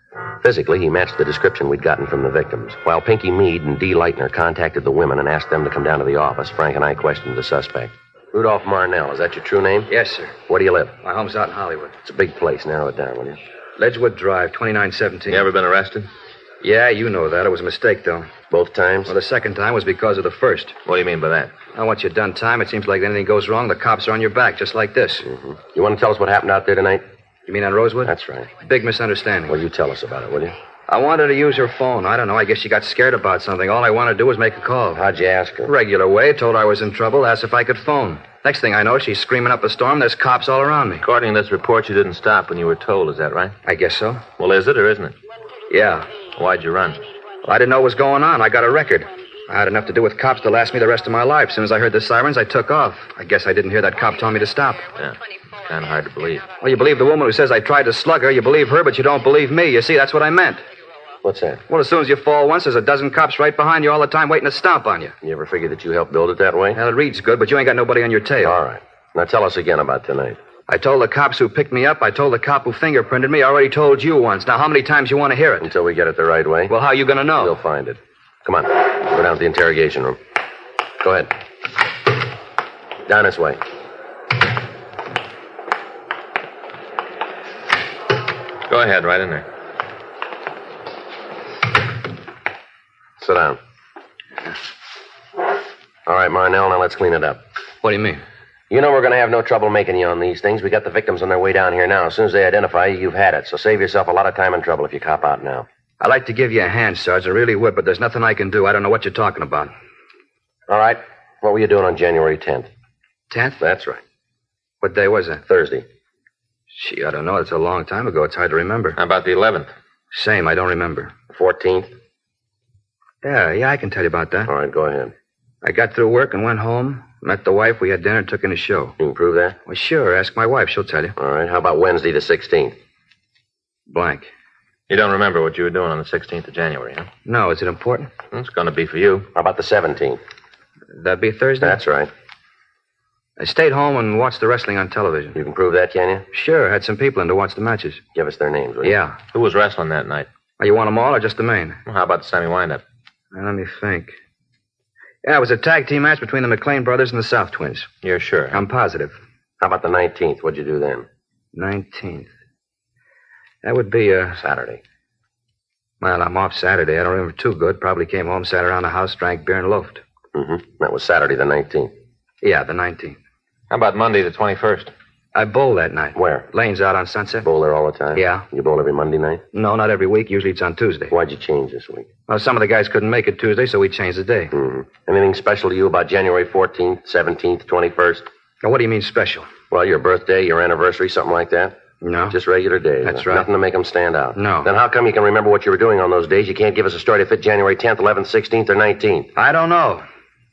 Physically, he matched the description we'd gotten from the victims. While Pinky Mead and Dee Leitner contacted the women and asked them to come down to the office, Frank and I questioned the suspect. Rudolph Marnell, is that your true name? Yes, sir. Where do you live? My home's out in Hollywood. It's a big place. Narrow it down, will you? Ledgewood Drive, 2917. You ever been arrested? Yeah, you know that. It was a mistake, though. Both times? Well, the second time was because of the first. What do you mean by that? Now, once you've done time, it seems like anything goes wrong, the cops are on your back, just like this. Mm-hmm. You want to tell us what happened out there tonight? You mean on Rosewood? That's right. Big misunderstanding. Well, you tell us about it, will you? I wanted to use her phone. I don't know. I guess she got scared about something. All I wanted to do was make a call. How'd you ask her? Regular way, told her I was in trouble, asked if I could phone. Next thing I know, she's screaming up a storm. There's cops all around me. According to this report, you didn't stop when you were told. Is that right? I guess so. Well, is it or isn't it? Yeah. Why'd you run? Well, I didn't know what was going on. I got a record. I had enough to do with cops to last me the rest of my life. As soon as I heard the sirens, I took off. I guess I didn't hear that cop telling me to stop. Yeah. Kind of hard to believe. Well, you believe the woman who says I tried to slug her, you believe her, but you don't believe me. You see, that's what I meant. What's that? Well, as soon as you fall once, there's a dozen cops right behind you all the time waiting to stomp on you. You ever figure that you helped build it that way? Now, it reads good, but you ain't got nobody on your tail. All right. Now tell us again about tonight. I told the cops who picked me up. I told the cop who fingerprinted me. I already told you once. Now, how many times you want to hear it? Until we get it the right way, Well, how you going to know? we'll find it. Come on. Go down to the interrogation room. Go ahead. Down this way. Go ahead, right in there. Sit down. All right, Marnell, now let's clean it up. What do you mean? You know we're going to have no trouble making you on these things. We got the victims on their way down here now. As soon as they identify you, you've had it. So save yourself a lot of time and trouble if you cop out now. I'd like to give you a hand, Sarge. I really would, but there's nothing I can do. I don't know what you're talking about. All right. What were you doing on January 10th? 10th? That's right. What day was that? Thursday. Gee, I don't know. It's a long time ago. It's hard to remember. How about the 11th? Same. I don't remember. 14th? Yeah, yeah, I can tell you about that. All right, go ahead. I got through work and went home, met the wife, we had dinner, took in a show. You can prove that? Well, sure. Ask my wife. She'll tell you. All right. How about Wednesday the 16th? Blank. You don't remember what you were doing on the 16th of January, huh? No, is it important? It's going to be for you. How about the 17th? That'd be Thursday? That's right. I stayed home and watched the wrestling on television. You can prove that, can you? Sure, had some people in to watch the matches. Give us their names, will you? Yeah. Who was wrestling that night? Oh, you want them all or just the main? Well, how about the semi windup? Now, let me think. Yeah, it was a tag team match between the McLean brothers and the South twins. You're sure? huh? I'm positive. How about the 19th? What'd you do then? 19th. That would be, uh, Saturday. well, I'm off Saturday. I don't remember too good. Probably came home, sat around the house, drank beer, and loafed. Mm-hmm. That was Saturday the 19th. Yeah, the 19th. How about Monday, the 21st? I bowled that night. Where? Lane's out on Sunset. Bowl there all the time? Yeah. You bowl every Monday night? No, not every week. Usually it's on Tuesday. Why'd you change this week? Well, some of the guys couldn't make it Tuesday, so we changed the day. Mm-hmm. Anything special to you about January 14th, 17th, 21st? Now, what do you mean special? Well, your birthday, your anniversary, something like that? No. Just regular days. That's huh? right. Nothing to make them stand out. No. Then how come you can remember what you were doing on those days? You can't give us a story to fit January 10th, 11th, 16th, or 19th. I don't know.